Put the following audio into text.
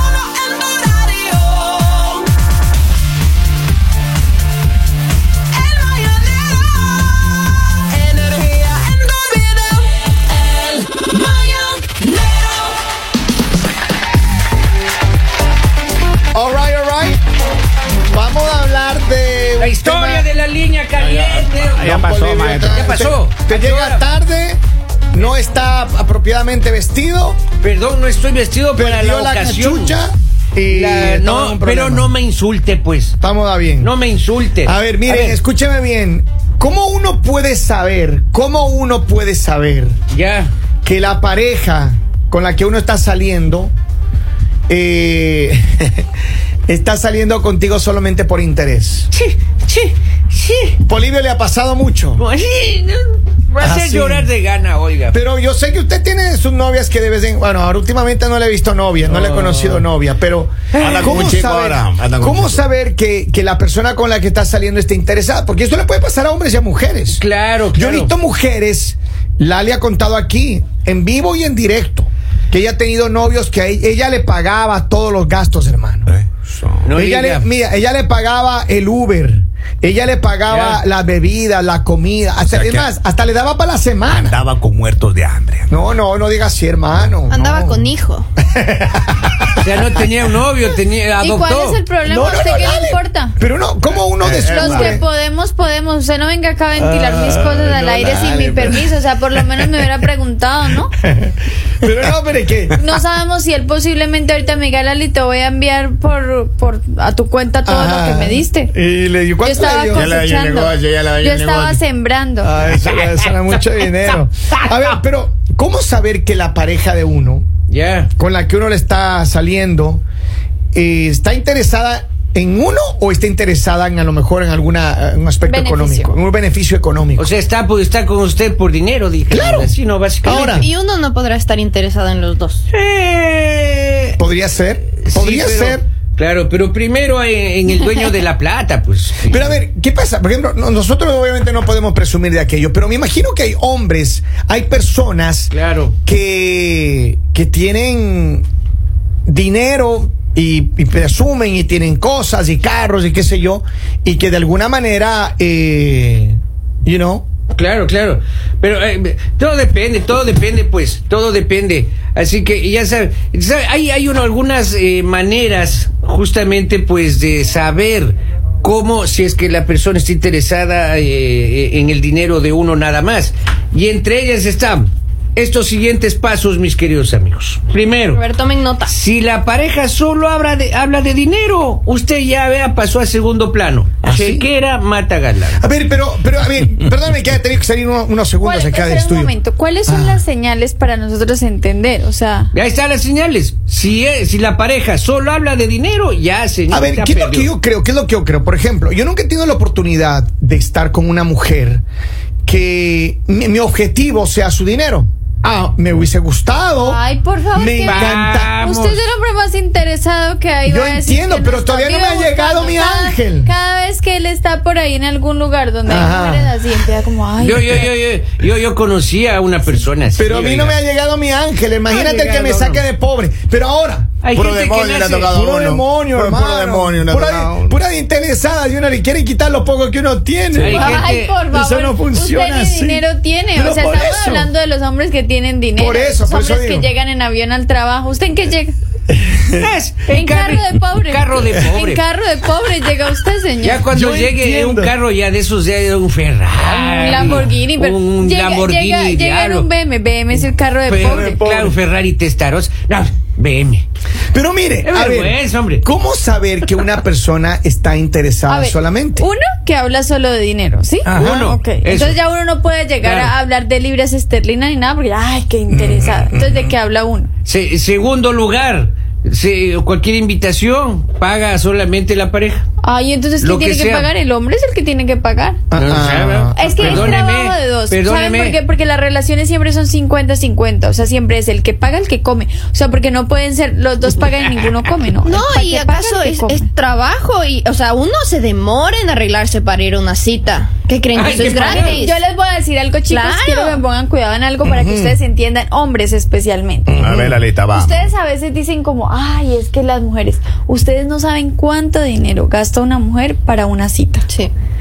Te ¿A qué llega hora? tarde, no está apropiadamente vestido, Perdón, no estoy vestido para perdió la la, ocasión. cachucha y La- estamos en no, un pero problema. no me insulte, pues. Estamos a bien. No me insulte. A ver, miren, escúcheme bien. ¿Cómo uno puede saber? ¿Cómo uno puede saber Ya. que la pareja con la que uno está saliendo eh, está saliendo contigo solamente por interés? Sí, sí, sí. Polivio le ha pasado mucho. No, sí, no, Va a hacer Así. llorar de gana, oiga. Ah, Pero yo sé que usted tiene sus novias que de vez en bueno, ahora últimamente no le he visto novia, no, le he No. conocido novia, pero Anda con un chico ahora, anda Eh, con cómo un chico. saber que, que la persona con la que está saliendo está interesada? Porque esto le puede pasar a hombres y a mujeres. Claro, Yo he claro. visto mujeres, Lali ha contado aquí, en vivo y en directo, que ella ha tenido novios que a ella, ella le pagaba todos los gastos, hermano. Son- No ella, diga. le, mira, ella le pagaba el Uber, ella le pagaba Ya. las bebidas, la comida, hasta, sea es que- más, hasta le daba para la semana. Andaba con muertos de hambre. No, no, no digas así, hermano. Andaba no. con hijo. O sea, no tenía un novio, tenía, ¿Y adoptó. cuál es el problema? No, no, ¿Usted no, qué dale. le importa? Pero no, ¿cómo uno Eh, descubre? Los que podemos, podemos. Usted no venga acá a ventilar mis cosas al Ah, no, aire sin dale, pues. mi pero- permiso. O sea, por lo menos me hubiera preguntado, ¿no? Pero no, pero es que. No sabemos si él posiblemente ahorita me diga, Lali, te voy a enviar por, por a tu cuenta todo Ajá. lo que me diste. Ah. Y le Yo ¿cuánto estaba le dio? Ya le dañó el cosechando. negocio, ya le dañó Yo el estaba negocio. sembrando. Ay, eso ya suena mucho dinero. A ver, pero, ¿cómo saber que la pareja de uno, Ya. con la que uno le está saliendo, eh, está interesada en uno o está interesada en a lo mejor en alguna en un aspecto Beneficio. económico, en un beneficio económico? O sea, está, pues, está con usted por dinero, dije. Claro. Así no, básicamente. Ahora. Y uno no podrá estar interesado en los dos. Eh, podría ser, sí, podría pero- ser. Claro, pero primero en, en el dueño de la plata, pues. Pero a ver, ¿qué pasa? Por ejemplo, no- nosotros obviamente no podemos presumir de aquello, pero me imagino que hay hombres, hay personas Claro. que, que tienen dinero y, y presumen y tienen cosas y carros y qué sé yo, y que de alguna manera, eh, you know, Claro, claro. Pero eh, todo depende, todo depende, pues, todo depende. Así que ya sabes, hay, hay uno- algunas eh, maneras justamente, pues, de saber cómo, si es que la persona está interesada eh, eh, en el dinero de uno nada más. Y entre ellas están estos siguientes pasos, mis queridos amigos. Primero. A ver, tomen nota. Si la pareja solo habla de, habla de dinero, usted ya vea, pasó al segundo plano. ¿Ah, sí? Chequera mata galán. A ver, pero, pero, a ver, perdóname que haya tenido que salir uno- unos segundos ¿Cuál- acá espera del un estudio. momento, ¿Cuáles son Ah. las señales para nosotros entender? O sea, Ahí están las señales. Si, eh, si la pareja solo habla de dinero, ya señorita A ver, ¿qué es lo que perdió. yo creo? ¿Qué es lo que yo creo? Por ejemplo, yo nunca he tenido la oportunidad de estar con una mujer que mi, mi objetivo sea su dinero. Ah, me hubiese gustado. Ay, por favor, Me que- encanta. Vamos. usted es el hombre más interesado que hay. Yo voy a decir entiendo, que pero nos todavía no me ha convive llegado buscando. mi Cada- ángel. Cada vez que él está por ahí en algún lugar donde Ajá. hay mujeres así, empieza como, ay. Yo, yo, yo, yo, yo, yo conocí a una persona así, Pero a mí no me oiga. ha llegado mi ángel. No ha Imagínate el que llegado, me no. saque de pobre. Pero ahora. Hay Puro gente que demonio le ha nace- tocado. Puro uno. demonio, Puro- puro hermano. demonio, le ha tocado pura, uno. pura interesada y una le quiere quitar lo poco que uno tiene. Sí. Ah, Ay, gente, por favor. eso no funciona Usted ni así. dinero tiene. Pero o sea, por estamos eso. hablando de los hombres que tienen dinero. Por eso, Los por eso hombres que digo. llegan en avión al trabajo. ¿Usted en qué llega? Es, En carro de pobre. Carro de pobre. En carro de pobre llega usted, señor. Ya cuando Yo llegue entiendo. un carro ya de esos, ya un Ferrari. Un Lamborghini, pero un llega, Lamborghini, llega, llega en diablo. un BM, BM es el carro de Pero, eh, pobre. Claro, un Ferrari Testaros. No, BM. Pero mire, Es a ver, vergüenza, hombre. ¿cómo saber que una persona está interesada A ver, solamente? Ah, Uno que habla solo de dinero, ¿sí? Ah, Ajá. Uno, Ok. eso. Entonces ya uno no puede llegar Claro. Mm, a hablar de libras esterlinas ni nada porque, ay, qué interesada. Entonces, ¿de qué habla uno? Se- segundo lugar, se- cualquier invitación paga solamente la pareja. Ay, entonces, Lo ¿quién que tiene que, sea. pagar? El hombre es el que tiene que pagar. Ah, No, ah, sabe. Es que Perdóneme, es trabajo de dos. perdóneme. ¿Saben por qué? Porque las relaciones siempre son 50-50. O sea, siempre es el que paga el que come. O sea, porque no pueden ser los dos pagan y ninguno come, ¿no? No, El y que paga, acaso el que es, come. es trabajo y, o sea, uno se demora en arreglarse para ir a una cita. ¿Qué creen que Ay, eso qué es padre. gratis? Yo les voy a decir algo, chicos. Claro. Quiero que me pongan cuidado en algo para que ustedes entiendan, hombres especialmente. A ver, Lalita, va. Ustedes a veces dicen como, ay, es que las mujeres, ustedes no saben cuánto dinero gasta una mujer para una cita. Sí.